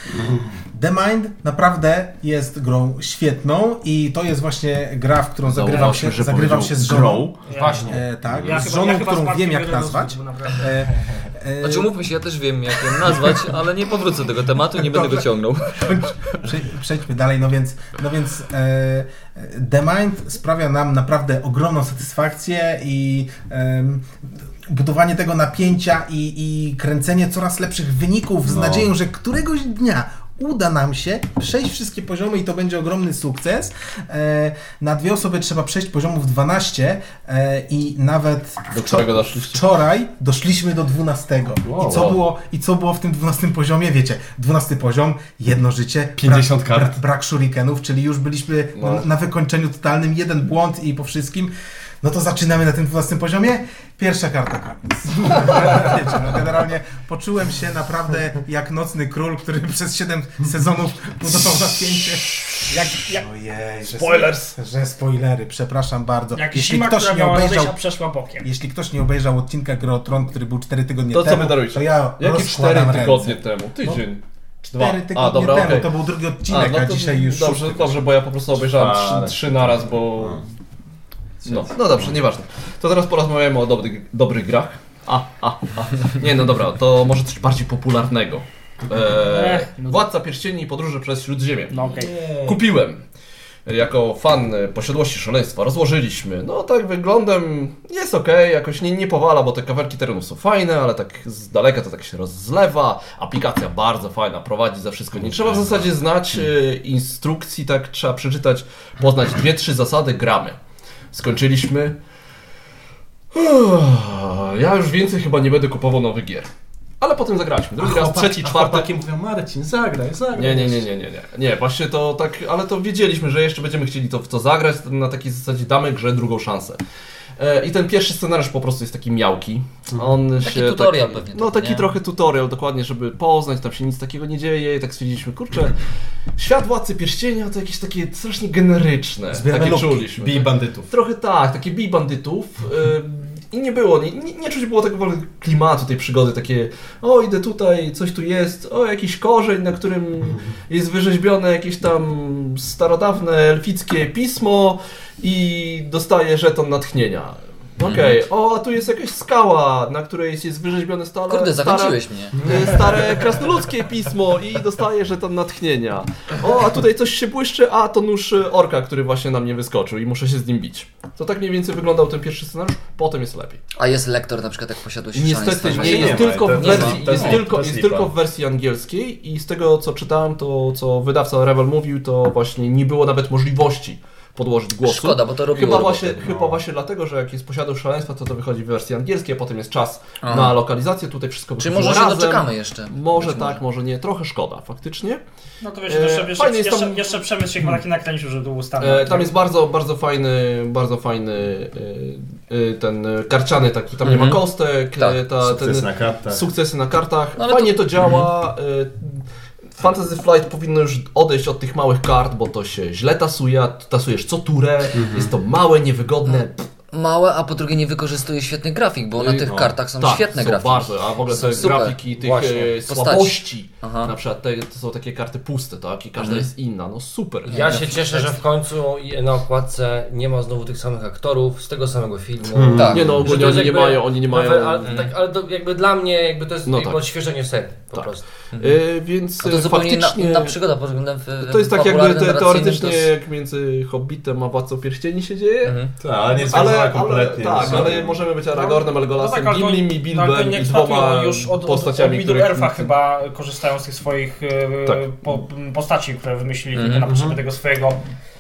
The Mind naprawdę jest grą świetną i to jest właśnie gra, w którą zagrywam się, zagrywam się z żoną. Właśnie. E, tak, Ja z chyba- żoną, ja chyba z którą Bartkiem wiem jak wiele rozmów, nazwać. bo naprawdę. E, e, Znaczy mówmy się, ja też wiem jak ją nazwać, ale nie powrócę do tego tematu, nie będę go ciągnął. Prze- Przejdźmy dalej, no więc, no więc e, e, The Mind sprawia nam naprawdę ogromną satysfakcję i em, budowanie tego napięcia i, i kręcenie coraz lepszych wyników z No. nadzieją, że któregoś dnia uda nam się przejść wszystkie poziomy i to będzie ogromny sukces. E, na dwie osoby trzeba przejść poziomów 12 e, i nawet Do którego doszliście? Wczoraj doszliśmy do 12. I, co było, I co było w tym 12 poziomie? Wiecie, 12 poziom, jedno życie, 50 brak, kart. Brak, brak shurikenów, czyli już byliśmy No. na, na wykończeniu totalnym, jeden błąd i po wszystkim. No to zaczynamy na tym 12 poziomie. Pierwsza karta koniec. Wiecie, no generalnie poczułem się naprawdę jak nocny król, który przez 7 sezonów budował napięcie. Jak, jak, Ojej, No że, Spoilers. że spoilery, przepraszam bardzo. jak zima, która miała odejść, a przeszła bokiem. Jeśli ktoś nie obejrzał odcinka Gry o Tron, który był 4 tygodnie To co temu, wy darujecie? to ja Jakie rozkładam 4 ręce. No, tygodnie temu? Tydzień. Dwa. 4 tygodnie A, dobra, temu, okej. to był drugi odcinek, a, to dzisiaj już Dobrze, szósty. dobrze, bo ja po prostu obejrzałem Czwarty. trzy, trzy naraz, bo... No, no dobrze, nieważne. To teraz porozmawiamy o dobrych, dobrych grach. A, a, a. Nie, no dobra, to może coś bardziej popularnego. Eee, Ech, no Władca Pierścieni i Podróże przez Śródziemie. No okej. Kupiłem. jako fan e, posiadłości szaleństwa rozłożyliśmy. No tak wyglądem jest ok, jakoś nie, nie powala, bo te kawałki terenu są fajne, ale tak z daleka to tak się rozlewa. Aplikacja bardzo fajna, prowadzi za wszystko. Nie trzeba w zasadzie znać e, instrukcji, tak trzeba przeczytać, poznać dwie, trzy zasady, gramy. Skończyliśmy. Uff, Ja już więcej chyba nie będę kupował nowych gier. Ale potem zagraliśmy. Drugi raz, tak, trzeci, czwarty. Chłopaki mówią, Marcin, zagraj, zagraj. Nie, nie, nie, nie, nie, nie. Nie, właśnie to tak, ale to wiedzieliśmy, że jeszcze będziemy chcieli to w to zagrać, na takiej zasadzie damy grze drugą szansę. E, I ten pierwszy scenariusz po prostu jest taki miałki. On Mhm. Taki się tutorial pewnie No trochę, taki nie? trochę tutorial, dokładnie, żeby poznać, tam się nic takiego nie dzieje i tak stwierdziliśmy, kurczę, świat Władcy Pierścienia to jakieś takie strasznie generyczne. Zbieramy takie lubki. czuliśmy. Bij bandytów. Trochę tak, takie bij bandytów. y, I nie było, nie, nie, nie czuć było tego klimatu tej przygody, takie o idę tutaj, coś tu jest, o jakiś korzeń, na którym jest wyrzeźbione jakieś tam starodawne elfickie pismo i dostaję żeton natchnienia. Okej, o a tu jest jakaś skała, na której jest wyrzeźbione stale, Kurde, stare, zachęciłeś mnie. y, stare krasnoludzkie pismo i dostaję żeton natchnienia. O, a tutaj coś się błyszczy, a to nóż y, orka, który właśnie na mnie wyskoczył i muszę się z nim bić. To tak mniej więcej wyglądał ten pierwszy scenariusz, potem jest lepiej. A jest lektor na przykład, jak posiadłeś I niestety szaleństwa. nie, nie jest ma, tylko to- w to- wersji, to- jest to- tylko, to jest slipa. tylko w wersji angielskiej i z tego co czytałem, to co wydawca Rebel mówił, to właśnie nie było nawet możliwości podłożyć głosu. Szkoda, bo to robiło Chyba robotę. właśnie, chyba właśnie dlatego, że jak jest posiadał szaleństwa, to to wychodzi w wersji angielskiej, a potem jest czas na lokalizację, tutaj wszystko Czy wychodziło może się razem. doczekamy jeszcze? Może Być tak, może nie. Trochę szkoda, faktycznie. No to wiesz, E, jeszcze, jeszcze, fajny jest jeszcze, tam- jeszcze przemysł się chyba taki nakręcił, że to Tak, ustawił. E, tam jest bardzo, bardzo fajny, bardzo fajny e, e, ten e, karciany taki, tam nie ma kostek, Tak, e, ta, Sukces ten, na kartach. sukcesy na kartach. No ale Mhm. Fajnie to, działa. e, Fantasy Flight powinno już odejść od tych małych kart, bo to się źle tasuje, a tu tasujesz co turę, Mhm. jest to małe, niewygodne. Małe, a po drugie nie wykorzystuje świetnych grafik, bo na I- tych no. kartach są tak, świetne są grafiki. Bardzo, a w ogóle Są te super. grafiki tych Właśnie, e, postaci. słabości, Aha. Mhm. na przykład te, to są takie karty puste, tak? I każda jest inna, no super. Ja się cieszę, że w końcu na okładce nie ma znowu tych samych aktorów z tego samego filmu. Tak. Nie no, Że to ogólnie jest oni nie jakby mają, oni nie mają... Hmm. nowe- Ale, tak, ale to jakby dla mnie jakby to jest No no jakby tak. odświeżenie serii po Tak. prostu. E, więc A to zupełnie inna, faktycznie inna przygoda pod względem w- to jest tak jakby fabularnym, te, narracyjnym, teoretycznie to jest- jak między Hobbitem a Władcą Pierścieni się dzieje, Mhm. Tak, ale nie ale, związana ale, kompletnie. tak, no. ale możemy być Aragornem, Elgolasem, no, tak, ale to- Gimlim i ale to Bilbem nie i dwoma kształtują już od, od, od, postaciami, Middle których... Eartha chyba korzystają z tych swoich e, Tak. Mhm, po, postaci, które wymyślili tylko na potrzeby tego swojego